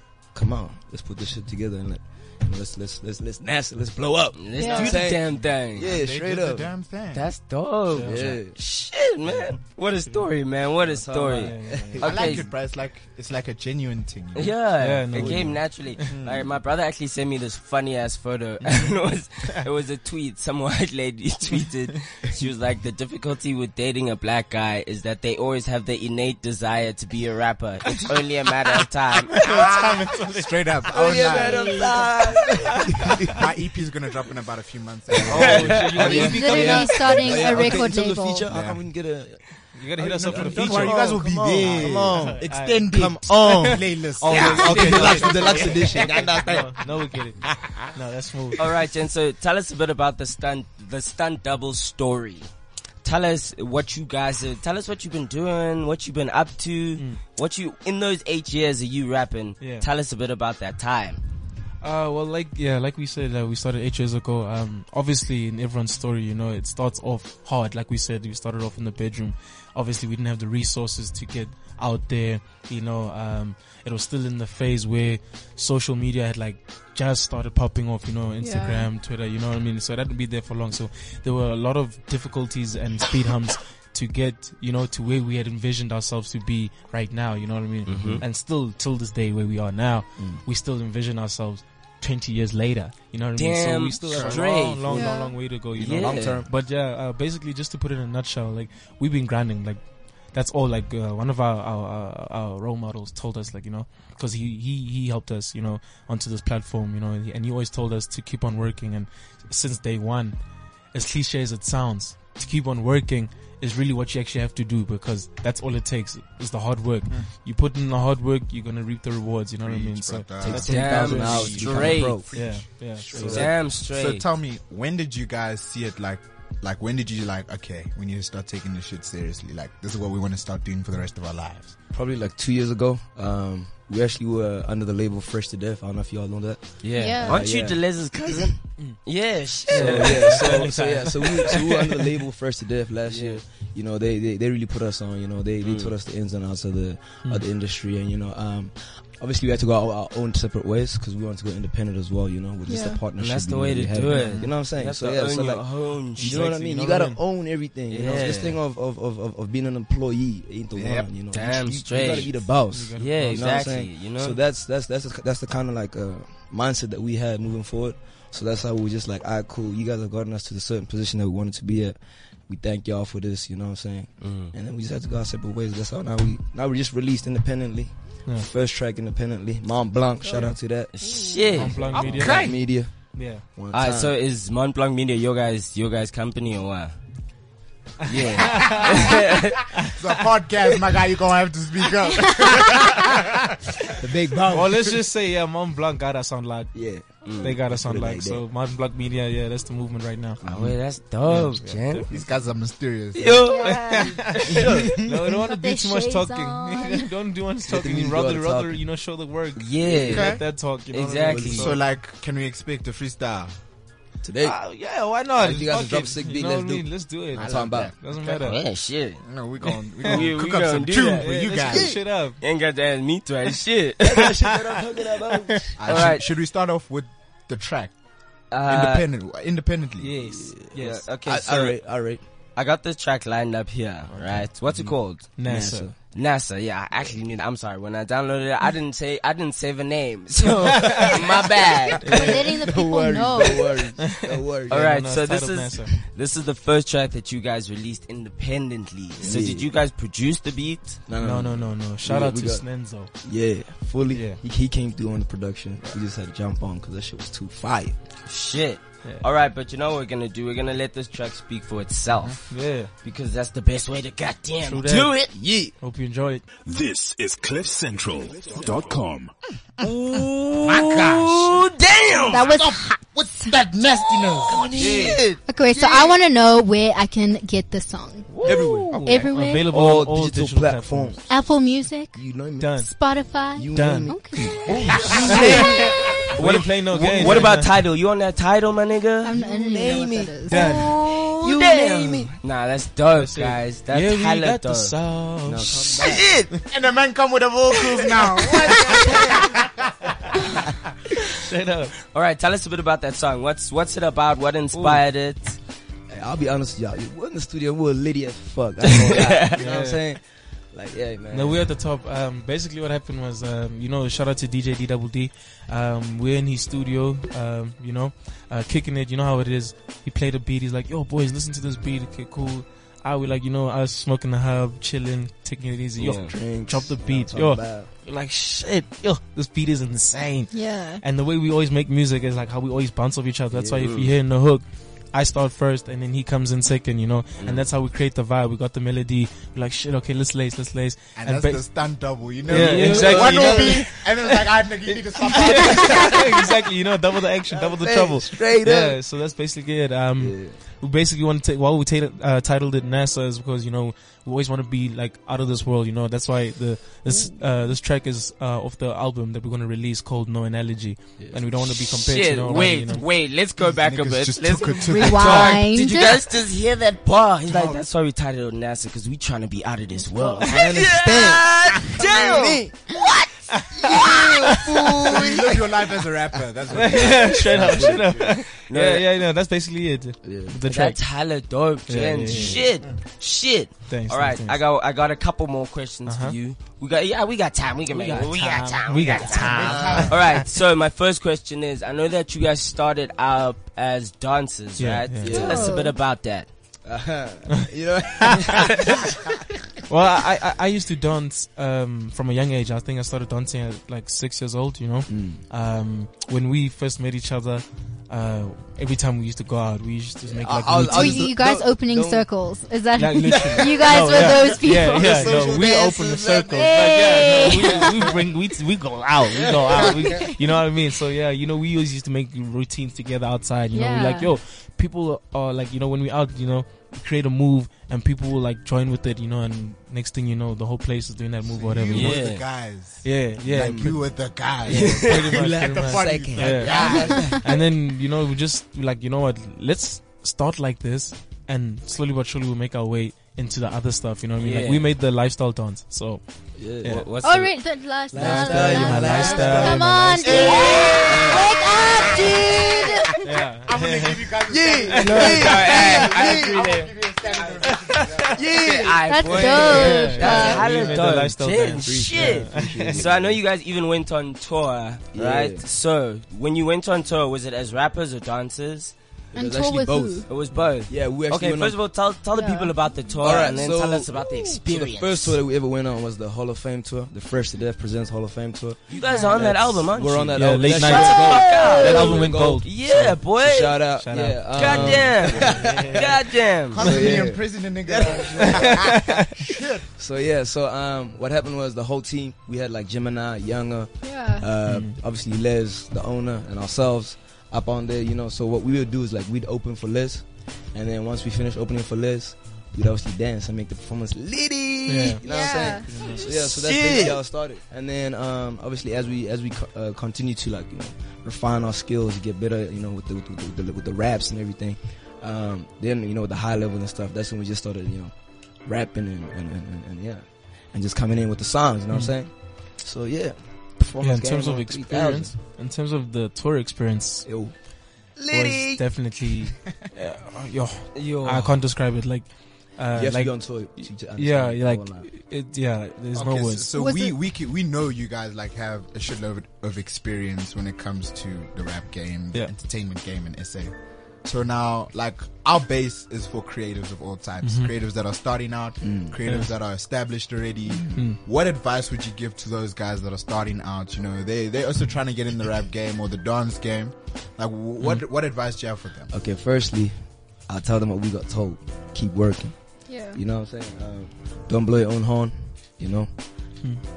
come on, let's put this shit together and let, you know, let's let's let's let's nasty, let's blow up. Let's Yeah. do the Say- damn thing. Yeah, They straight did up. the damn thing. That's dope. yeah. Shit, man. What a story, man. What a story. Okay. I like it, bro. It's like it's like a genuine thing. you know? Yeah, Yeah, no, it we came naturally. like my brother actually sent me this funny ass photo. and it was it was a tweet. Some white lady tweeted. She was like, "The difficulty with dating a black guy is that they always have the innate desire to be a rapper. It's only a matter of time." Straight up. Oh, I was yeah, like, man, I'm live. my EP is gonna drop in about a few months. He's literally Yeah. starting Yeah, a okay, record in terms of label. feature, how Yeah. come we can get a You gotta hit us up for the Don't feature. worry, you guys will be Come on, there. Come on, Extend Come on. Playlist. Oh, okay, deluxe, deluxe edition. I understand. No, no, we get it. No, that's smooth. All right, Jen. So tell us a bit about the stunt, the stunt double story. Tell us what you guys are, tell us what you've been doing, what you've been up to, what you, in those eight years of you rapping, Yeah. tell us a bit about that time. Uh, well, like yeah, like we said, uh, we started eight years ago. Um, obviously, in everyone's story, you know, it starts off hard. Like we said, we started off in the bedroom. Obviously, we didn't have the resources to get out there. You know, um, it was still in the phase where social media had like just started popping off. You know, Instagram, Twitter. You know what I mean? So it hadn't been there for long. So there were a lot of difficulties and speed humps. To get, you know, to where we had envisioned ourselves to be right now, you know what I mean? And still, till this day where we are now, Mm. we still envision ourselves 20 years later. You know what I mean? So Damn we still have a straight. long, long, long, Yeah. long way to go. You know, Yeah. long term. But yeah, uh, basically, just to put it in a nutshell, like we've been grinding. Like that's all. Like uh, one of our, our our- our role models told us, like you know, because he he he helped us, you know, onto this platform, you know, and he, and he always told us to keep on working. And since day one, as cliche as it sounds, to keep on working is really what you actually have to do because that's all it takes is the hard work. You put in the hard work, you're gonna reap the rewards. You know what I mean? So Takes Damn 10,000 hours to become a straight. pro. yeah, yeah. So- Damn So straight. tell me, when did you guys see it? Like, like when did you like? Okay, we need to start taking this shit seriously. Like, this is what we want to start doing for the rest of our lives. Probably like two years ago. Um, we actually were under the label Fresh to Death. I don't know if y'all know that. Yeah. Aren't you Yeah. Delez's cousin? Mm. yeah, shit. So yeah, so, so yeah, so we, so we were under the label Fresh to Death last year. You know, they, they they really put us on. You know, they Mm. they taught us the ins and outs of the of the industry, and you know, um, obviously we had to go our, our own separate ways because we wanted to go independent as well. You know, with just Yeah. a partnership. That's the we way to already had. do it. You know what I'm You saying? have So to yeah, own so your like. own You know what I mean? You, know what gotta I mean? own everything. You know, Yeah. this thing of of, of, of of being an employee ain't the Yep. one. You know, Damn you, you- straight. You gotta be the boss. shit. Yeah, You know what I'm exactly. saying? You know? So that's that's that's the- that's the kind of like uh, mindset that we had moving forward. So that's how we were just like, all right, cool. You guys have gotten us to the certain position that we wanted to be at. We thank y'all for this. You know what I'm saying? Mm-hmm. Mm. And then we just had to go our separate ways. That's how now we now we just released independently. Yeah. First track independently. Mont Blanc. Shout out to that. Shit. Mont Blanc Media. Black Media. Yeah. One Alright, time. Mm-hmm. so is Mont Blanc Media your guys your guys company or what? Yeah. It's a podcast, my guy. You gonna have to speak up. the big boss. Well, let's just say yeah, Mont Blanc got us on like Yeah. they got us on Put it like like so. Mont Blanc Media, yeah, that's the movement right now. oh, wait, that's dope, Jen. These guys are mysterious. Yo. No, we don't want to Got do their too much shades talking. on. don't do much Let the talking. music do all Rather, the rather, talking. you know, show the work. Yeah. Let that talk. You know what I mean? Exactly. So, like, can we expect a freestyle? Today. Uh, yeah, why not? If you guys Fuck drop it. sick You beat, know let's what I do mean? Let's do it. I'm talking about. Doesn't matter. Yeah, shit. No, we gonna we gonna We- we cook gonna up some do tune that. for Yeah, you let's get guys. shit up. Ain't got that me to that shit. That shit that I'm talking about. All right, Alright. should, should we start off with the track Uh, independent independently? Yes. Yes. yeah, okay, I- so all right, all right. I got this track lined up here, right? What's Mm. it called? NASA. NASA, yeah, I actually knew that. I'm sorry. When I downloaded it, I didn't say, I didn't save a name. So, my bad. We're letting the people know. Don't worry. Don't worry. All right, no, so it's this titled is NASA. this is the first track that you guys released independently. So Yeah. did you guys produce the beat? No, no, no, no. Shout We- out we to got- Snenzo. Yeah, fully. Yeah. He, he came through on the production. We just had to jump on because that shit was too fire. Shit. Yeah. All right, but you know what we're gonna do? We're gonna let this track speak for itself Yeah. because that's the best way to goddamn True that. do it. Yeah. Hope you enjoy it. This is CliffCentral.com. Ooh, damn. Oh, That was hot. What's that nastiness? Shit. Okay, so I want to know where I can get the song. Everywhere. Everywhere. Available All, on all digital, platforms. Apple Music, You know me. Done. Spotify. You Done. know me. Okay. We ain't playing no games. What right about now. title? You on that title, my nigga? I'm, I don't even know what that is. Done. Ooh, You damn. name it. Nah, that's dope, it. guys. That's Yeah, we hella got the dope. sauce. No, And the man come with the vocals now. Straight up. All right, tell us a bit about that song. What's what's it about? What inspired it? Hey, I'll be honest with y'all. We're in the studio. We're litty as fuck. I ain't gonna lie. You know what I'm saying? Like, yeah, man. No, we're at the top. Um, basically, what happened was, um, you know, shout out to DJ D Double D. Um, we're in his studio, um, you know, uh, kicking it. You know how it is. He played a beat. He's like, yo, boys, listen to this beat. Okay, cool. I we like, you know, I was smoking the hub, chilling, taking it easy. Yo, Yeah. Drinks. drop the beat. Talk Yo, about- You're like, shit, yo, this beat is insane. Yeah. And the way we always make music is like how we always bounce off each other. That's why if you hear in the hook, I start first and then he comes in second, you know, and that's how we create the vibe. We got the melody. We're like, shit, okay, let's lace, let's lace. And that's ba- the stunt double, you know? Yeah, You know, exactly, One you know. will be, and then it's like, I nigga, you need to stop. that." exactly, you know, double the action, double the Hey, trouble. Straight Yeah, up. so that's basically it. Um, Yeah. we basically want to take, why we ta- uh, titled it NASA is because, you know, we always want to be like out of this world, you know, that's why the, this, uh, this track is, uh, off the album that we're going to release called No Analogy. And we don't want to be compared to Shit, no wait, you know. wait. Let's go back a Niggas bit. just Let's took it to the Dog, Rewind. Did you guys just hear that bar? He's like, that's why we titled it NASA because we trying to be out of this world. I understand. Damn. You live your life as a rapper. That's what straight up, straight up. No, yeah, yeah, no, that's basically it. The track. That's hella dope, Yeah, yeah, Jen. yeah. Shit, shit. Thanks, All right, thanks, I got I got a couple more questions Uh-huh. for you. We got yeah, we got time. We can make it. We got time. We got time. All right. So my first question is, I know that you guys started out as dancers, Yeah, right? yeah. Tell us a bit about that. Uh-huh. You know? Well, I, I I used to dance um from a young age. I think I started dancing at like six years old. You know, um when we first met each other, uh every time we used to go out, we used to make I- like I was- meetings. Were just- Oh, you guys don't- opening don't- circles? Is that Like, literally. you guys No, were yeah. those people? Yeah, yeah, no, social we open the dances, circles. Like, yeah, no, we, we bring, we, we go out, we go out. We, you know what I mean? So yeah, you know, we always used to make routines together outside. You know, Yeah. we like, yo, people are like, you know, when we out, you know, we create a move and people will like join with it, you know, and next thing you know, the whole place is doing that move, or whatever. You you know? were Yeah. the guys. Yeah, yeah. Like, you were the guys. pretty much, Like pretty the much. funny Second. guy. Yeah. and then, you know, we just like, you know what, let's start like this and slowly but surely we'll make our way into the other stuff, you know what I mean? Yeah. Like we made the lifestyle dance. So Yeah. Yeah. What- What's All the- right, that lifestyle. Lifestyle, lifestyle, my lifestyle, Come my on, dude. Wake up, dude. Yeah. I'm gonna give you guys a Yeah. standing Yeah. ovation. I'm gonna give you a standing ovation. Yeah. Aye, That's boy. dope. Yeah. Uh, We Hella made the dope. lifestyle Shit, dance. shit. So I know you guys even went on tour, right? Yeah. So when you went on tour, was it as rappers or dancers? And was tour actually with both. It who? was both. Yeah, we actually Okay, went first of on- all, tell tell the Yeah. people about the tour, Alright, and then so- tell us about the So the experience. first tour that we ever went on was the Hall of Fame tour, the Fresh to Death Presents Hall of Fame tour. you guys are on that album, aren't We're you? on that Yeah, album. late That night. shit was gold. Fuck That out. album went gold. Yeah, boy. Shout out, Shout yeah. Um, Goddamn. Goddamn. I'm gonna be yeah. in prison, and nigga. So yeah, so um, what happened was the whole team. We had like Gemini, Younger, Yeah. uh, obviously Les, the owner, and ourselves up on there, you know. So what we would do is like we'd open for Les, and then once we finished opening for Les, we'd obviously dance and make the performance litty. Yeah. You know what I'm saying? So, yeah, so that's Shit. basically how it started. And then um, obviously as we as we co- uh, continue to like you know refine our skills, get better, you know, with the with the, with the, with the raps and everything. Um, then you know with the high level and stuff. That's when we just started, you know, rapping and and, and, and, and yeah, and just coming in with the songs. You know what I'm saying? So Mm. yeah. Yeah, Performance in terms game of on 3000. experience, in terms of the tour experience, Ew. was definitely, uh, yo, Oh. Yo. I can't describe it. Like, uh, you have to like, be on tour. to- to understand yeah, the like, whole line. it, yeah, there's Okay, no so- words. So, Was we it- we c- we know you guys like have a shitload of experience when it comes to the rap game, the Yeah. entertainment game, and SA. So now, like our base is for creatives of all types, Mm-hmm. creatives that are starting out, Mm. creatives that are established already. Mm-hmm. What advice would you give to those guys that are starting out? You know, they they also trying to get in the rap game or the dance game. Like, wh- what Mm. what advice do you have for them? Okay, firstly, I'll tell them what we got told. Keep working. Yeah. You know what I'm saying? Um, don't blow your own horn. You know, Hmm.